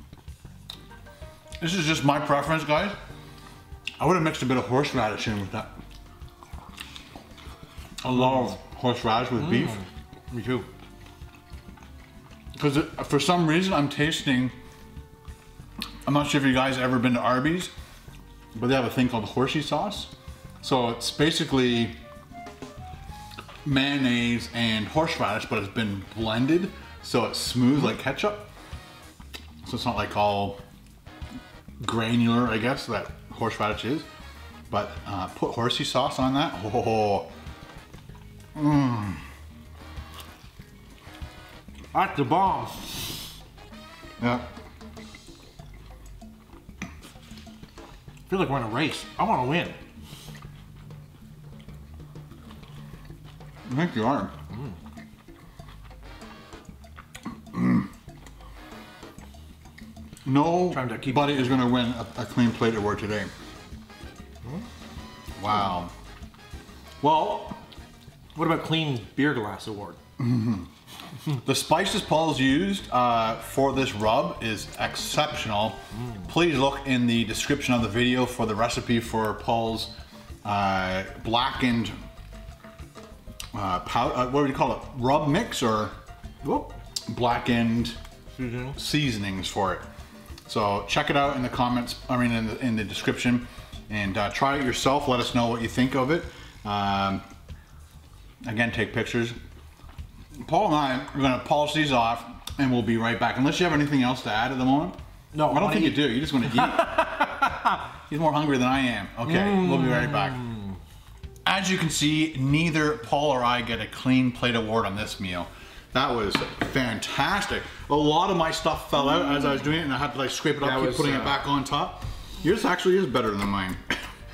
This is just my preference, guys. I would have mixed a bit of horseradish in with that. I love horseradish with beef. Mm. Me too. Because for some reason I'm tasting, I'm not sure if you guys ever been to Arby's, but they have a thing called horsey sauce. So it's basically mayonnaise and horseradish, but it's been blended so it's smooth like ketchup. So it's not like all granular, I guess, that horseradish is. But uh, put horsey sauce on that. Oh, mmm. That's the bomb. Yeah. I feel like we're in a race. I want to win. I think you are. Mm. Keep- Nobody is going to win a, a clean plate award today. Wow. Well, What about clean beer glass award? The spices Paul's used uh, for this rub is exceptional. Please look in the description of the video for the recipe for Paul's uh, blackened uh, pow- uh, what do you call it? Rub mix or Whoop. blackened Seasoning. seasonings for it. So check it out in the comments. I mean, in the, in the description, and uh, try it yourself. Let us know what you think of it. Um, again, take pictures. Paul and I are going to polish these off, and we'll be right back. Unless you have anything else to add at the moment. No, I don't think you do. You just want to eat. He's more hungry than I am. Okay, we'll be right back. As you can see, neither Paul or I get a clean plate award on this meal. That was fantastic. A lot of my stuff fell out as I was doing it, and I had to like scrape it up, That keep was, putting it uh, back on top. Yours actually is better than mine.